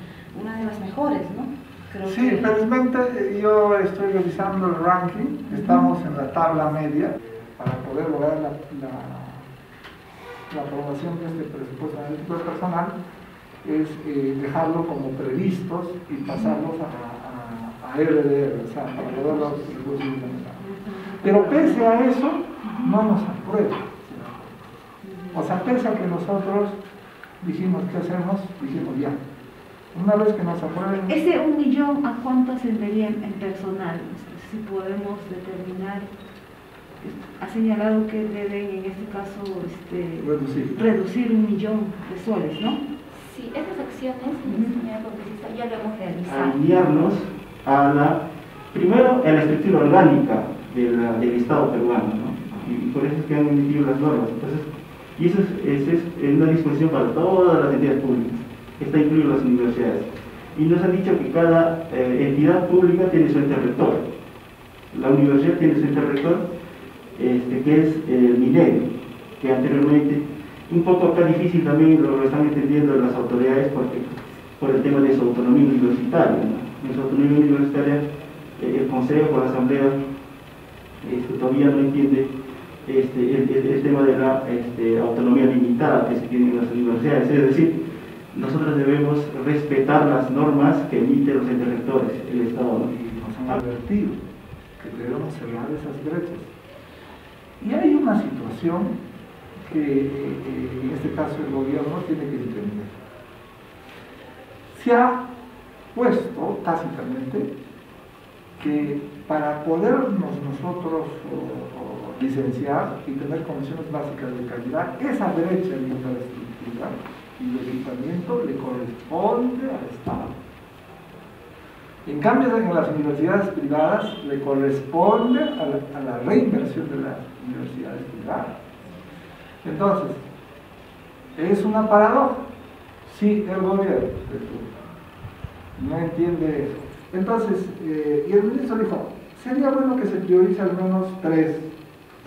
una de las mejores, ¿no? Creo sí, que... felizmente yo estoy revisando el ranking, estamos en la tabla media para poder lograr la, la, aprobación de este presupuesto analítico personal es eh, dejarlo como previstos y pasarlos a, a, a RDR, o sea, para poder los recursos Pero pese a eso, no nos aprueba. O sea, pese a que nosotros dijimos, ¿qué hacemos? Dijimos, ya. Una vez que nos aprueben... ¿Ese un millón a cuánto ascendería en personal? Si podemos determinar, ha señalado que deben en este caso este, reducir. reducir un millón de soles, ¿no? Sí, estas acciones, señora congresista, ya lo hemos realizado. Alinearnos a la, primero, a la estructura orgánica del Estado peruano, ¿no? Y por eso es que han emitido las normas. Entonces, y eso es, una disposición para todas las entidades públicas, está incluido las universidades. Y nos han dicho que cada eh, entidad pública tiene su ente rector. La universidad tiene su ente rector, este, que es el milenio, que anteriormente, un poco acá difícil también lo, están entendiendo las autoridades porque, por el tema de su autonomía universitaria. En su autonomía universitaria, eh, el Consejo, la Asamblea, este, todavía no entiende este, el, tema de la este, autonomía limitada que se tiene en las universidades. Es decir, nosotros debemos respetar las normas que emiten los entes el Estado. Nos han advertido que debemos cerrar esas brechas. Y hay una situación que eh, en este caso el gobierno tiene que entender. Se ha puesto tácitamente que para podernos nosotros licenciar y tener condiciones básicas de calidad, esa brecha de infraestructura y de equipamiento le corresponde al Estado. En cambio, en las universidades privadas le corresponde a la, reinversión de las universidades privadas. Entonces, es una paradoja. Si el gobierno no entiende eso, entonces, eh, y el ministro dijo, sería bueno que se priorice al menos tres